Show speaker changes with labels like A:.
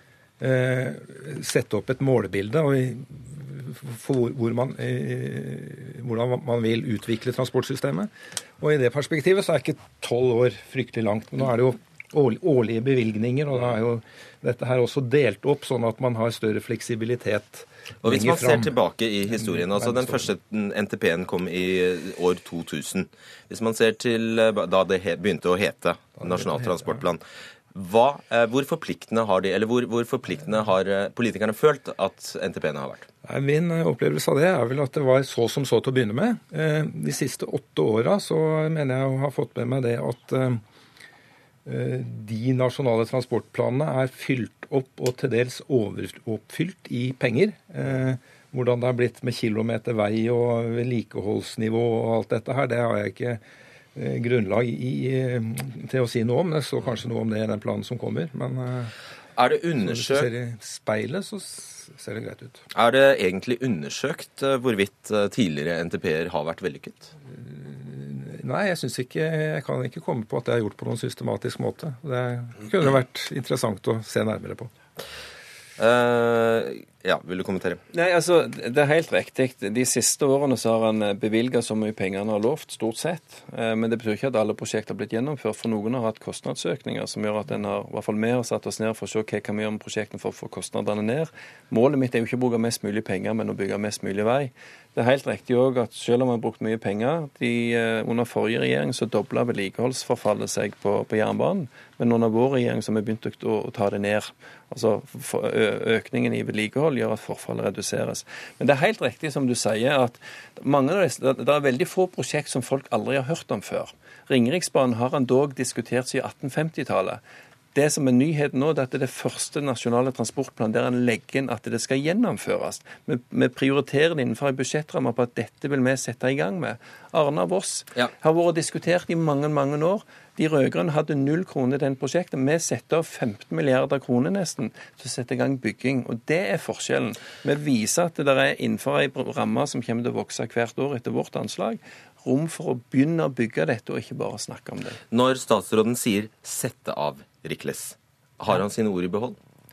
A: Eh, sette opp et målebilde for hvor man, eh, hvordan man vil utvikle transportsystemet. Og i det perspektivet så er ikke tolv år fryktelig langt. Men nå er det jo årlige bevilgninger, og da er jo dette her også delt opp, sånn at man har større fleksibilitet.
B: Og Hvis man ser tilbake i historien, altså Den første NTP-en kom i år 2000. Hvis man ser til eh, da det begynte å hete Nasjonal transportplan, hva, eh, hvor forpliktende har de, hvor, hvor forpliktende har eh, politikerne følt at NTP-ene har vært?
A: Min opplevelse av det er vel at det var så som så til å begynne med. De siste åtte åra så mener jeg å ha fått med meg det at Eh, de nasjonale transportplanene er fylt opp og til dels overoppfylt i penger. Eh, hvordan det har blitt med kilometer vei og vedlikeholdsnivå og alt dette her, det har jeg ikke eh, grunnlag i, til å si noe om. Det står kanskje noe om det i den planen som kommer. Men
B: er det undersøkt...
A: hvis du ser i speilet, så ser det greit ut.
B: Er det egentlig undersøkt hvorvidt tidligere NTP-er har vært vellykket?
A: Nei, jeg syns ikke Jeg kan ikke komme på at det er gjort på noen systematisk måte. Det kunne vært interessant å se nærmere på.
B: Uh, ja, vil du kommentere?
C: Nei, altså, Det er helt riktig. De siste årene så har han bevilget bevilga så mye penger en har lovt, stort sett. Uh, men det betyr ikke at alle prosjekter har blitt gjennomført. For noen har hatt kostnadsøkninger som gjør at en har, i hvert fall vi har satt oss ned for å se hva kan vi gjøre med prosjektene for å få kostnadene ned. Målet mitt er jo ikke å bruke mest mulig penger, men å bygge mest mulig vei. Det er helt riktig òg at selv om vi har brukt mye penger de, eh, Under forrige regjering så dobla vedlikeholdsforfallet seg på, på, jernbanen. Men under vår regjering så har vi begynt å, å ta det ned. Altså for, Økningen i vedlikehold gjør at forfallet reduseres. Men det er helt riktig som du sier, at mange av disse, det er veldig få prosjekt som folk aldri har hørt om før. Ringeriksbanen har en dog diskutert siden 1850-tallet. Det som er nyheten nå, det er at det er første nasjonale transportplan der en legger inn at det skal gjennomføres. Vi, vi prioriterer det innenfor en budsjettramme på at dette vil vi sette i gang med. Arna-Voss ja. har vært diskutert i mange, mange år. De rød-grønne hadde null kroner til den prosjektet. Vi setter av 15 milliarder kroner nesten til å sette i gang bygging. Og det er forskjellen. Vi viser at det er innenfor ei ramme som kommer til å vokse hvert år etter vårt anslag, rom for å begynne å bygge dette, og ikke bare snakke om det.
B: Når statsråden sier 'sette av', Rikles. Har han sine ord i behold?